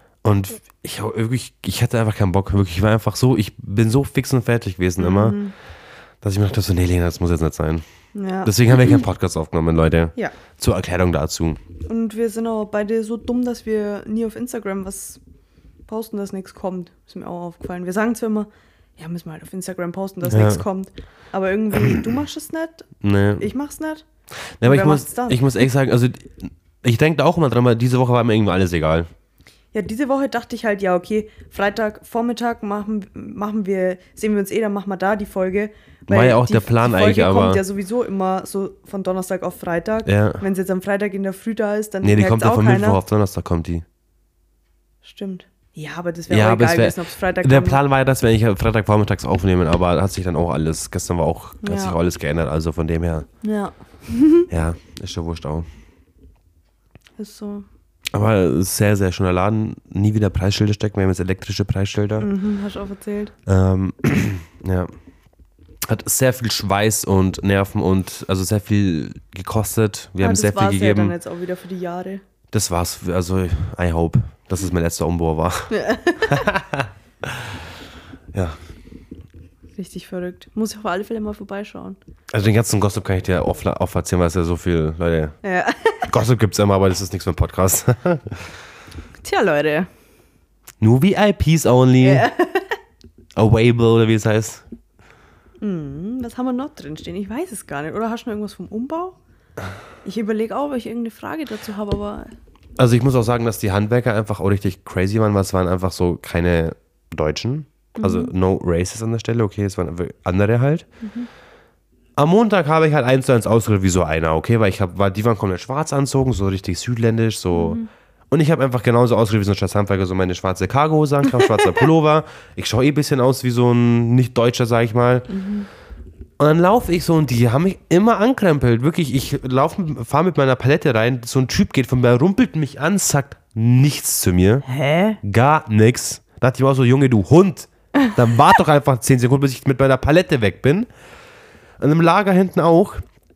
Und ich, hab wirklich, ich hatte einfach keinen Bock, wirklich. Ich war einfach so, ich bin so fix und fertig gewesen immer, Mhm. dass ich mir dachte, so, nee, Lena, das muss jetzt nicht sein. Ja. Deswegen haben wir keinen Podcast aufgenommen, Leute. Ja. Zur Erklärung dazu. Und wir sind auch beide so dumm, dass wir nie auf Instagram was posten, dass nichts kommt. Ist mir auch aufgefallen. Wir sagen zwar immer, ja, müssen wir halt auf Instagram posten, dass Ja. nichts kommt. Aber irgendwie, du machst es nicht, Nee. ich mach's nicht. Ja, aber Wer ich muss, macht's dann? ich muss echt sagen, also ich denke da auch immer dran, weil diese Woche war mir irgendwie alles egal. Ja, diese Woche dachte ich halt, ja, okay, Freitag, Vormittag machen, machen wir, sehen wir uns eh, dann machen wir da die Folge. War ja auch die, der Plan die Folge eigentlich, aber- kommt ja sowieso immer so von Donnerstag auf Freitag. Ja. Wenn es jetzt am Freitag in der Früh da ist, dann Nee, die merkt's kommt ja auch von keiner. Mittwoch auf Donnerstag kommt die. Stimmt. Ja, aber das Ja, wäre auch aber egal es wär, gewesen, ob es Freitag Der kommt. Plan war ja, dass wir eigentlich Freitagvormittags aufnehmen, aber hat sich dann auch alles, gestern war auch, Ja. hat sich auch alles geändert, also von dem her, Ja, ja, ist schon wurscht auch. ist so. Aber sehr, sehr schöner Laden. Nie wieder Preisschilder stecken. Wir haben jetzt elektrische Preisschilder. Mhm, hast du auch erzählt. Ähm, ja. Hat sehr viel Schweiß und Nerven und also sehr viel gekostet. Wir Ah, haben das sehr viel war's ja dann gegeben. jetzt auch wieder für die Jahre. das war's. Also, I hope, dass es mein letzter Umbau war. ja. Richtig verrückt. Muss ich auf alle Fälle mal vorbeischauen. Also, den ganzen Gossip kann ich dir off, off erzählen, weil es ja so viel, Leute. Ja. Gossip gibt's immer, aber das ist nichts für einen Podcast. Tja, Leute. Nur VIPs only. Awable oder wie es heißt. Hm, Was haben wir noch drinstehen? Ich weiß es gar nicht. Oder hast du noch irgendwas vom Umbau? Ich überlege auch, ob ich irgendeine Frage dazu habe, aber Also ich muss auch sagen, dass die Handwerker einfach auch richtig crazy waren, weil es waren einfach so keine Deutschen. Also no races an der Stelle, okay, es waren einfach andere halt. Am Montag habe ich halt eins zu eins ausgerüstet wie so einer, okay, weil ich habe, war, die waren komplett schwarz anzogen, so richtig südländisch, so. Und ich habe einfach genauso ausgerüstet wie so ein Stadthandwerker, so meine schwarze Cargohose ankam, schwarzer Pullover. Ich schaue eh ein bisschen aus wie so ein Nicht-Deutscher, sag ich mal. Und dann laufe ich so und die haben mich immer ankrempelt. Wirklich, ich laufe, fahre mit meiner Palette rein. So ein Typ geht von mir, rumpelt mich an, sagt nichts zu mir. Hä? Gar nichts. Da dachte ich mir auch so, Junge, du Hund. Dann wart doch einfach 10 Sekunden, bis ich mit meiner Palette weg bin. Und im Lager hinten auch